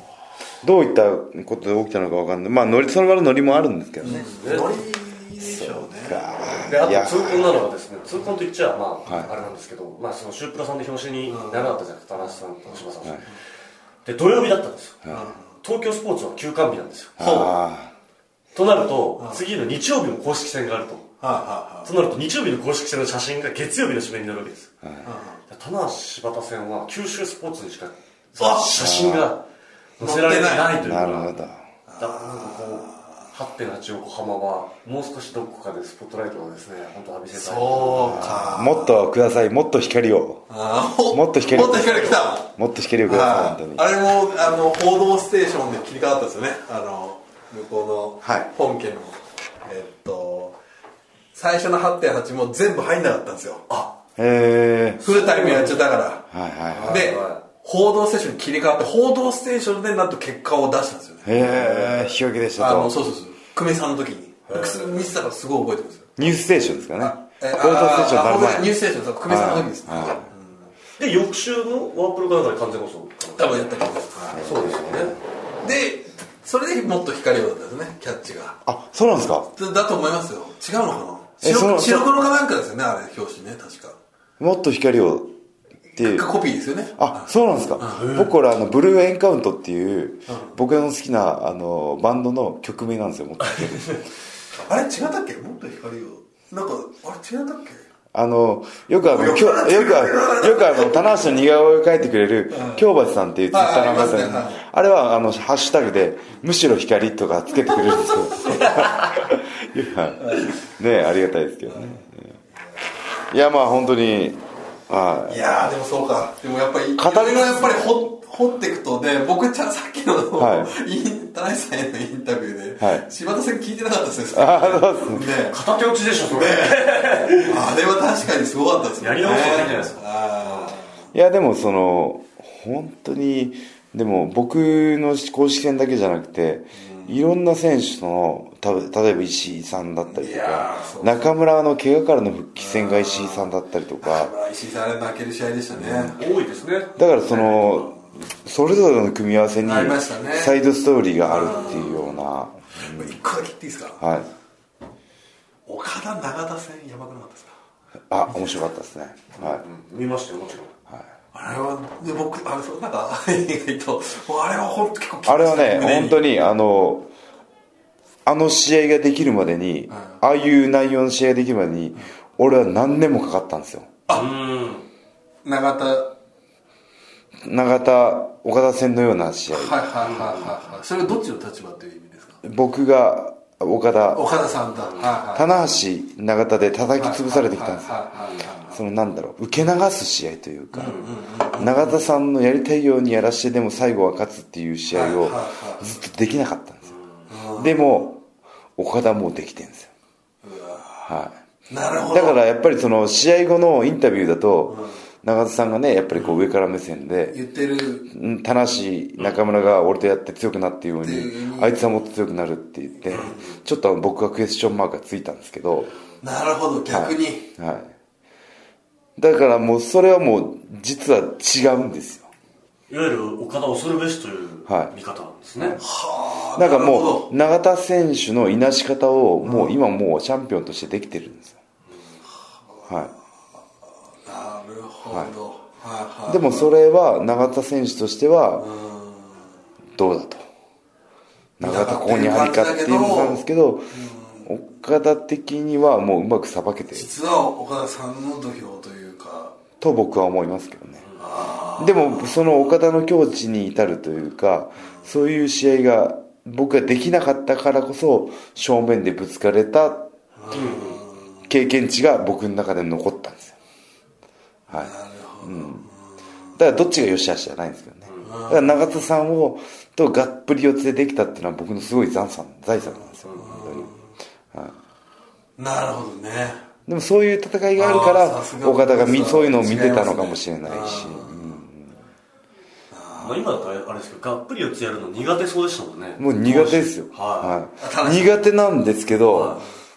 どういったことで起きたのかわかんないまあノリその場のノリもあるんですけどねノリでしょうねでいやあと痛恨なのはですね痛恨と言っちゃまあ、はいあれなんですけど、まあ、そのシュープロさんで表紙にならなかったじゃないですか田中さんと島さん、で土曜日だったんですよ、東京スポーツは休館日なんですよあとなると、次の日曜日も公式戦があるとはとなると日曜日の公式戦の写真が月曜日の締めになるわけです、棚橋柴田戦は九州スポーツにしかあ写真が載せられてないとあいうなかるほどだからなんかこう8.8横浜はもう少しどこかでスポットライトをですね本当浴びせたいそうかもっとくださいもっと光をあーもっと光もっと光来たもっと光をください本当あにれもあの報道ステーションで切り替わったんですよねあの向こうはのい本家の、えっと最初の8.8も全部入んなかったんですよへえフルタイムやっちゃったかはいはいはらで報道ステーションに切り替わって報道ステーションでなんと結果を出したんですよねいへえ引き分けでしたあのとそうそうそう久米さんの時に見てたからすごい覚えてますよニュースステーションですかねえ報道ステーションああになる報道ニュー前スステーションそう久米さんの時ですねはいはいで翌週のワープロかなんかで完全故障多分やったけどそうですよねでそれでもっと光るようだったんですねキャッチがあそうなんですかだと思いますよ違うのかなえそ白の白黒かなんかですよねあれ表紙ね確かもっと光をっていうコピーですよねあそうなんですか僕これあのブルーエンカウントっていう僕の好きなあのバンドの曲名なんですよもっと光あれ違ったっけもっと光をなんかあれ違ったっけあのよくあの今日よくあよくあの棚橋の似顔絵を描いてくれる京橋さんっていうツイッターの方ああにりますねはいあれはあのハッシュタグで「むしろ光」とかつけてくれるんですよ はいねえありがたいですけどねいやまあ本当にはいやーでもそうかでもやっぱ語りりますいろいろやっぱり掘掘っていくとね僕ちゃんさっきの、はイン田中さんへのインタビューで、はい柴田さん聞いてなかったですねああそうですねね片手落ちでしょそれあれは確かにすごかったですねやり直した方がいいんじゃないですかかいやでもその本当にでも僕の公式戦だけじゃなくて、いろんな選手のた例えば石井さんだったりいとやかーそう中村の怪我からの復帰戦が石井さんだったりとか石井さんあれ負ける試合でしたね、多いですねだからそのそれぞれの組み合わせにありましたねサイドストーリーがあるっていうような、一個だけ言っていいですかはい岡田永田戦やばくなかったですかあ面白かったですねは見ましたよもちろんあれはで僕あれそうなんか 意外ともうあれは本当結構い、あれはね本当ににあのあの試合ができるまでに、ああいう内容の試合ができるまでに、俺は何年もかかったんですよ永田はい永田岡田戦のような試合はいはいはいはいそれはどっちの立場という意味ですか僕が岡田岡田さんだはいはい棚橋永田で叩き潰されてきたんですよはいはいはいそのなんだろう受け流す試合というか永田さんのやりたいようにやらしてでも最後は勝つっていう試合はをいはいずっとできなかったんですよでも岡田もうできてるんですよはいなるほだどからやっぱりその試合後のインタビューだと永田さんがねやっぱりこう上から目線で言ってるうん田無中村が俺とやって強くなっていうように、うあいつはもっと強くなるって言って、ちょっと僕がクエスチョンマークがついたんですけど、なるほど逆にはい、だからもうそれはもう実は違うんですよいわゆる岡田恐るべしというはい見方なんですね、はあなんかなるほもどう永田選手のいなし方をもう今もうチャンピオンとしてできてるんですよ、はなるほどはいはいい、でもそれは永田選手としてはどうだと永田ここにありかっていうのなんですけど岡田的にはもううまくさばけてる実は岡田さんの土俵というかと僕は思いますけどねでもその岡田の境地に至るというかそういう試合が僕ができなかったからこそ正面でぶつかれた経験値が僕の中で残ったんですよはい、うん、だからどっちが良し悪しじゃないんですけどねだから永田さんをとがっぷり四つでできたっていうのは僕のすごい財産財産なんですよ本当になるほどねでもそういう戦いがあるかあーさすらが岡田がみそういうのを見てた違いますのねかもしれないし、まあ、今だとあれですけどがっぷり四つやるの苦手そうでしたもんねもう苦手ですよ、ははい苦手なんですけど、